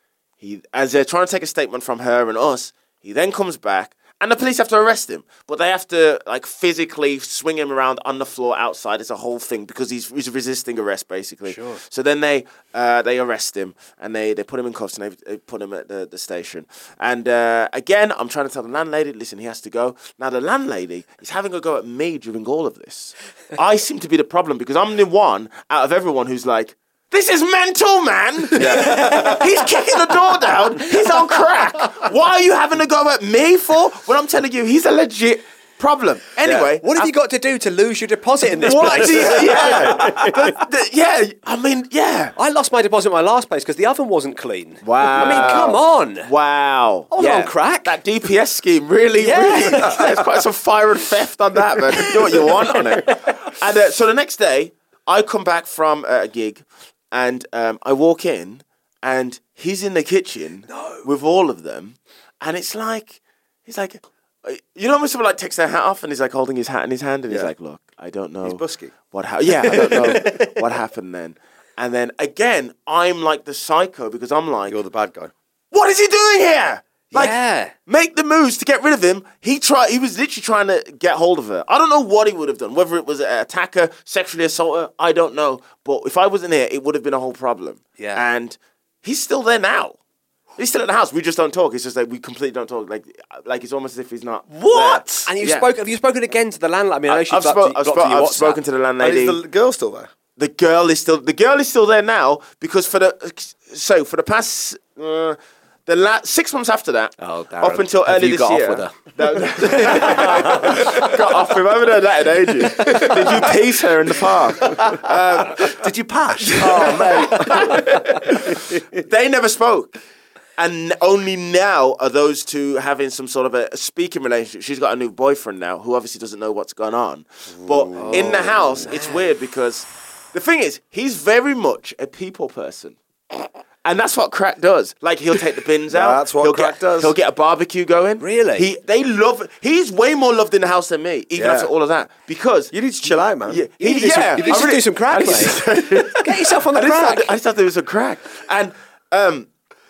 He as they're trying to take a statement from her and us. He then comes back, and the police have to arrest him. But they have to like physically swing him around on the floor outside. It's a whole thing because he's, he's resisting arrest basically. Sure. So then they uh, they arrest him and they, they put him in cuffs and they, they put him at the, the station. And uh, again, I'm trying to tell the landlady, listen, he has to go. Now the landlady is having a go at me during all of this. I seem to be the problem because I'm the one out of everyone who's like. This is mental, man. He's kicking the door down. He's on crack. Why are you having a go at me for? When I'm telling you, he's a legit problem. Anyway, What have you got to do to lose your deposit in this what? place? do you- yeah. The- the- yeah. I mean, yeah. I lost my deposit at my last place because the oven wasn't clean. Wow. I mean, come on. Wow. I was on crack. That DPS scheme really, Yeah. really. There's quite some fire and theft on that, man. Do what you want on it. And uh, so the next day, I come back from uh, a gig and um, I walk in and he's in the kitchen with all of them. And it's like, he's like, uh, you know when someone like takes their hat off and he's like holding his hat in his hand and he's Yeah. like, look, I don't know. He's busky. What ha- yeah, I don't know what happened then. And then again, I'm like the psycho because I'm like, You're the bad guy. what is he doing here? Like, Yeah. make the moves to get rid of him. He tried. He was literally trying to get hold of her. I don't know what he would have done. Whether it was an attacker, sexually assault her, I don't know. But if I wasn't here, it would have been a whole problem. Yeah. And he's still there now. He's still at the house. We just don't talk. It's just like we completely don't talk. Like, like it's almost as if he's not. What? there. And you've Yeah. spoken. Have you spoken again to the landlord? I mean, I know I've, she's got spoke- to, got I've, spoke- to your I've WhatsApp. spoken to the And landlady is the girl still there? the girl is still the girl is still there now because for the so for the past uh, the la- six months after that Oh, Darren, up until have early you this got off year with her? No, no. got off with her. I haven't heard that in ages did you tease her in the park Did you pass? they never spoke. And only now are those two having some sort of a speaking relationship. She's got a new boyfriend now who obviously doesn't know what's gone on. But in the house, it's weird because the thing is, he's very much a people person. And that's what crack does. Like he'll take the bins out. That's what he'll crack get, does. He'll get a barbecue going. Really? He they love he's way more loved in the house than me, even Yeah. after all of that. Because You need to chill out, man. yeah, You need to do some- you need to do some crack, I just- Get yourself on the I just, crack. thought, I just thought there was a crack. And um,